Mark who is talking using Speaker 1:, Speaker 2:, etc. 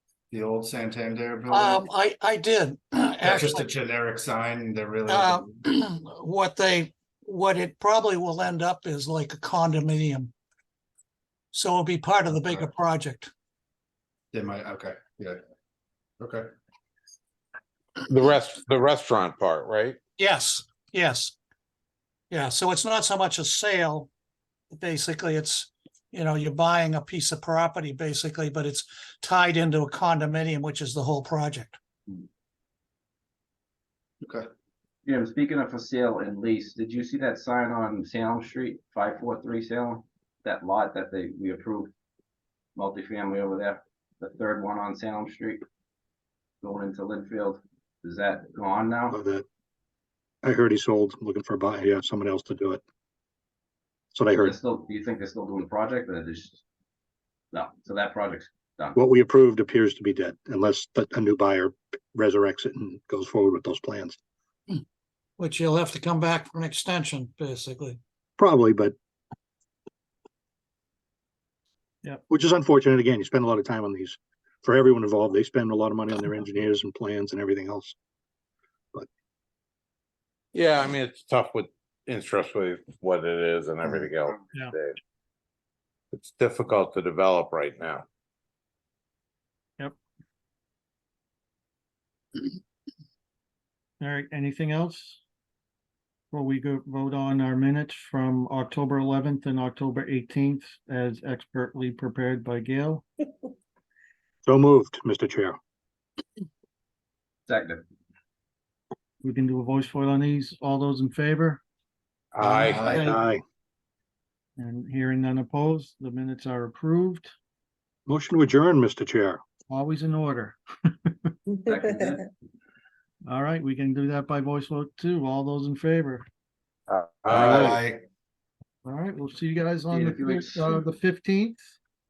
Speaker 1: the old Santander
Speaker 2: Um,
Speaker 1: building.
Speaker 2: I, I did.
Speaker 1: That's just a
Speaker 2: Actually,
Speaker 1: generic sign, they're really,
Speaker 2: um, what they, what it probably will end up is like a condominium. So it'll be part of the bigger project.
Speaker 1: they might, okay, yeah. Okay,
Speaker 3: The rest, the restaurant part, right?
Speaker 2: Yes, yes. Yeah, so it's not so much a sale. Basically, it's, you know, you're buying a piece of property basically, but it's tied into a condominium, which is the whole project.
Speaker 1: okay.
Speaker 4: Jim, speaking of for sale and lease, did you see that sign on Salem Street, five four three Salem? That lot that they, we approved, multifamily over there, the third one on Salem Street. Going into Linfield, is that gone now?
Speaker 5: of that. I heard he sold, looking for a buy, yeah, someone else to do it. That's what I
Speaker 4: They're
Speaker 5: heard.
Speaker 4: still, do you think they're still doing the project or they just? No, so that project's done.
Speaker 5: What we approved appears to be dead unless the- a new buyer resurrects it and goes forward with those plans.
Speaker 2: Which you'll have to come back for an extension, basically.
Speaker 5: Probably, but
Speaker 2: Yep.
Speaker 5: Which is unfortunate. Again, you spend a lot of time on these. For everyone involved, they spend a lot of money on their engineers and plans and everything else.
Speaker 3: Yeah, I mean, it's tough with interest with what it is and everything else.
Speaker 2: Yeah.
Speaker 3: Dave. It's difficult to develop right now.
Speaker 6: All right, anything else? Well, we go vote on our minutes from October eleventh and October eighteenth as expertly prepared by Gail.
Speaker 5: So moved, Mr. Chair.
Speaker 4: Second,
Speaker 6: We can do a voice vote on these. All those in favor?
Speaker 3: I,
Speaker 1: Aye.
Speaker 5: Aye.
Speaker 6: And hearing none opposed, the minutes are approved,
Speaker 5: Motion to adjourn, Mr. Chair.
Speaker 6: always in order.
Speaker 4: second,
Speaker 6: All right, we can do that by voice vote too. All those in favor?
Speaker 3: I,
Speaker 6: All right, we'll see you guys on
Speaker 4: Yeah,
Speaker 6: the
Speaker 4: if you like-
Speaker 6: fif- uh, the fifteenth.